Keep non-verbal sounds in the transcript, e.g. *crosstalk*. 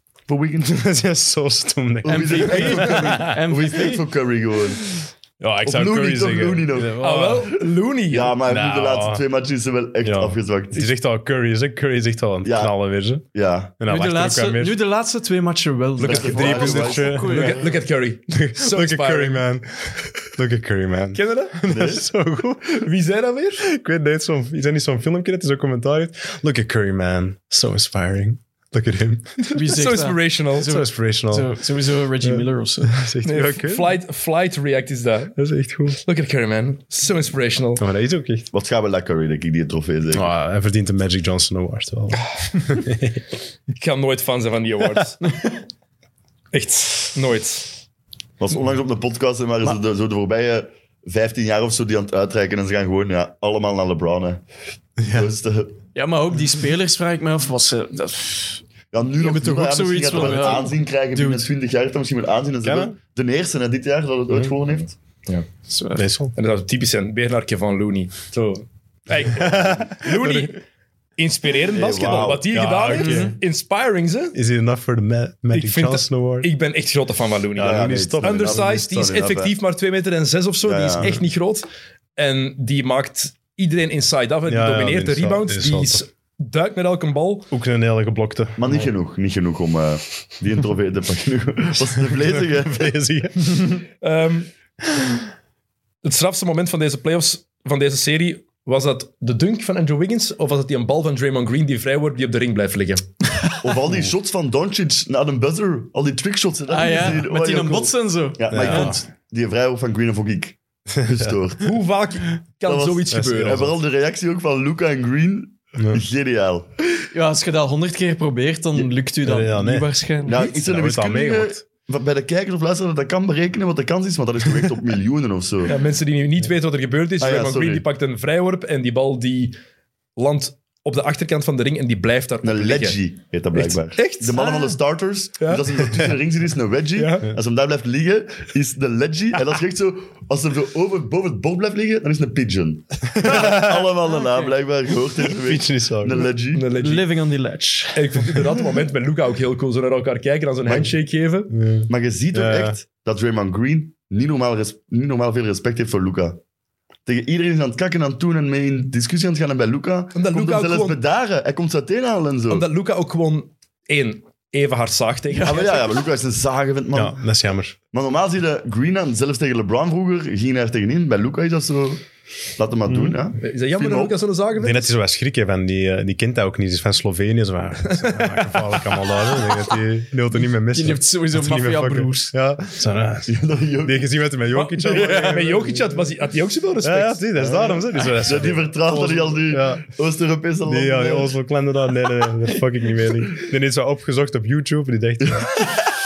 Voor Wiggins? Of Dat is zo stom. denk ik. is het *laughs* MVP. echt voor Curry? Of is het echt voor Curry gewoon? Ja, ik Of zou Looney, Curry toch zeggen. Looney nog. Ja, Ah, wel? Looney. Ja, maar hij heeft de Nou. laatste twee matchen is hij wel echt Ja. afgezwakt. Het is echt al Curry, hè. Curry is echt al aan het Ja. knallen weer, ze. Ja. En hij Nu de, lacht er laatste, ook aan meer. nu de laatste twee matchen wel. at the drie puntertje. Look at, look at Curry. So Look at Curry, inspiring. man. Look at Curry, man. Ken je dat? *laughs* Dat is zo goed. Wie zei dat weer? Ik weet, dat is zo'n- is dat niet zo'n filmpje dat hij zo'n commentaar heeft? Look at Curry, man. So inspiring. Look at him. Wie So zegt dat? inspirational. So inspirational. Zo- Sowieso Reggie Miller of zo. Dat is echt Nee, ja, oké. flight, flight React is dat. Dat is echt goed. Look at Curry, man. So inspirational. Ja, maar dat is ook echt... Wat gaan we naar Curry, denk ik, die trofee zeker? Ah, hij verdient de Magic Johnson Award wel. Ik kan nooit fan zijn van die *laughs* awards. Echt, nooit. was onlangs op de podcast en waren ze de, zo de voorbije 15 jaar of zo die aan het uitreiken. En ze gaan gewoon ja, allemaal naar LeBron. Hè. Dus, eh, Ja, maar ook die spelers vraag ik me af. Was ze, dat, ja, nu nog hebt toch maar ook ja, misschien zoiets gaat hij van, wel ja, aanzien krijgen binnen dude. 20 jaar. Dat misschien wel aanzien. En ze Kan hebben de eerste hè, dit jaar dat het ooit gewonnen heeft. zo- Nee, zo. En dat is typisch een beernarkje van Looney. Zo. *laughs* Hey, Looney, inspirerend basketbal. wauw. Wat hij Ja, gedaan oké. heeft, inspiring ze. Is it enough for the Ma- Magic Ik vind Johnson Award? Ik ben echt grote fan van Looney. Ja, Ja, nee, stop. het- Undersized, die is het- het- eh. effectief maar 2 meter en 6 of zo. Ja, Die is ja. echt niet groot. En die maakt iedereen inside af en die Ja, ja, domineert die de is wel- rebounds. die is Die wel is, duikt met elke bal. Ook een hele geblokte. Maar niet genoeg. Niet genoeg om eh, die een trofee te pakken. *laughs* was de *laughs* vlezige. Bezig. Ehm, het strafste moment van deze playoffs, van deze serie, was dat de dunk van Andrew Wiggins of was het die een bal van Draymond Green die vrij wordt die op de ring blijft liggen? Of al die shots van Doncic na de buzzer. Al die trickshots. hè, dat ah heb je ja, gezien. Oh, met die ja, een cool. bots en zo. Ja, maar Ja. ik vond die vrijhoek van Green of *laughs* ook ik gestoord. Hoe vaak kan was- zoiets dat is gebeuren? En vooral de reactie ook van Luca en Green. Geniaal. Ja, als je dat honderd keer probeert, dan lukt u dat Ja, nee. niet waarschijnlijk. Ja, Nou, iets in de wordt al wiskundige... meegemaakt. wat Bij de kijkers of luisteraars dat kan berekenen wat de kans is, maar dat is toch echt op miljoenen of zo. Ja, mensen die nu niet weten wat er gebeurd is, Ah ja, Draymond sorry. Green die pakt een vrijworp en die bal die landt op de achterkant van de ring en die blijft daar Een liggen. leggy heet dat blijkbaar. Echt? Echt? De mannen Ah. van de starters. Dus als hij tussen de ring zit, is een wedgie. Ja. Als hem daar blijft liggen, is de leggy. En als je echt zo, als hem zo over, boven het bord blijft liggen, dan is het een pigeon. Allemaal de naam blijkbaar gehoord deze week. Pigeon is zo Een goed. leggy. Ah. Een leggy. Living on the ledge. En ik vond inderdaad het moment met Luca ook heel cool. Zo naar elkaar kijken, dan zo'n handshake geven. Maar je ziet ook Ja. echt dat Draymond Green niet normaal, res- niet normaal veel respect heeft voor Luca. Tegen iedereen is aan het kakken aan het doen en mee in discussie aan het gaan. En bij Luca komt Luka hem ook zelfs gewoon- bedaren. Hij komt zijn teen halen en zo. Omdat Luca ook gewoon één, even hard zaagt tegen Ja, hem. Ah, maar ja, ja, maar Luca is een zagenvent man. Ja, dat is jammer. Maar normaal zie je Green aan, zelfs tegen LeBron vroeger, ging daar tegenin. Bij Luca is dat zo... Laat hem maar Hmm. doen, hè. Is dat jammer dat Luca zo'n zagen Ik denk dat hij zo wat schrik heeft. En die, eh, die kent dat ook niet. Die is van Slovenië. Zo, van, *laughs* dat is eh, gevaarlijk allemaal daar. hè. Ik denk dat die die wil er niet meer missen. Die heeft sowieso Dat ze niet meer fucken. maffia-broers. Ja. Zo, nou, Ja, *laughs* dat is ook- die gezien wat hij met Jokic had. Ja, met Jokic had, was hij, had hij ook zoveel Ja, respect. ja, zie, dat is daarom. zo. Die, zo, dat is- Dat die vertrouwt dat hij al die Ja. Oost-Europese die, landen... ja, die Oslo Klender daar. Nee, nee, nee, dat fuck ik niet meer. Die, die is zo opgezocht op YouTube. Die dacht,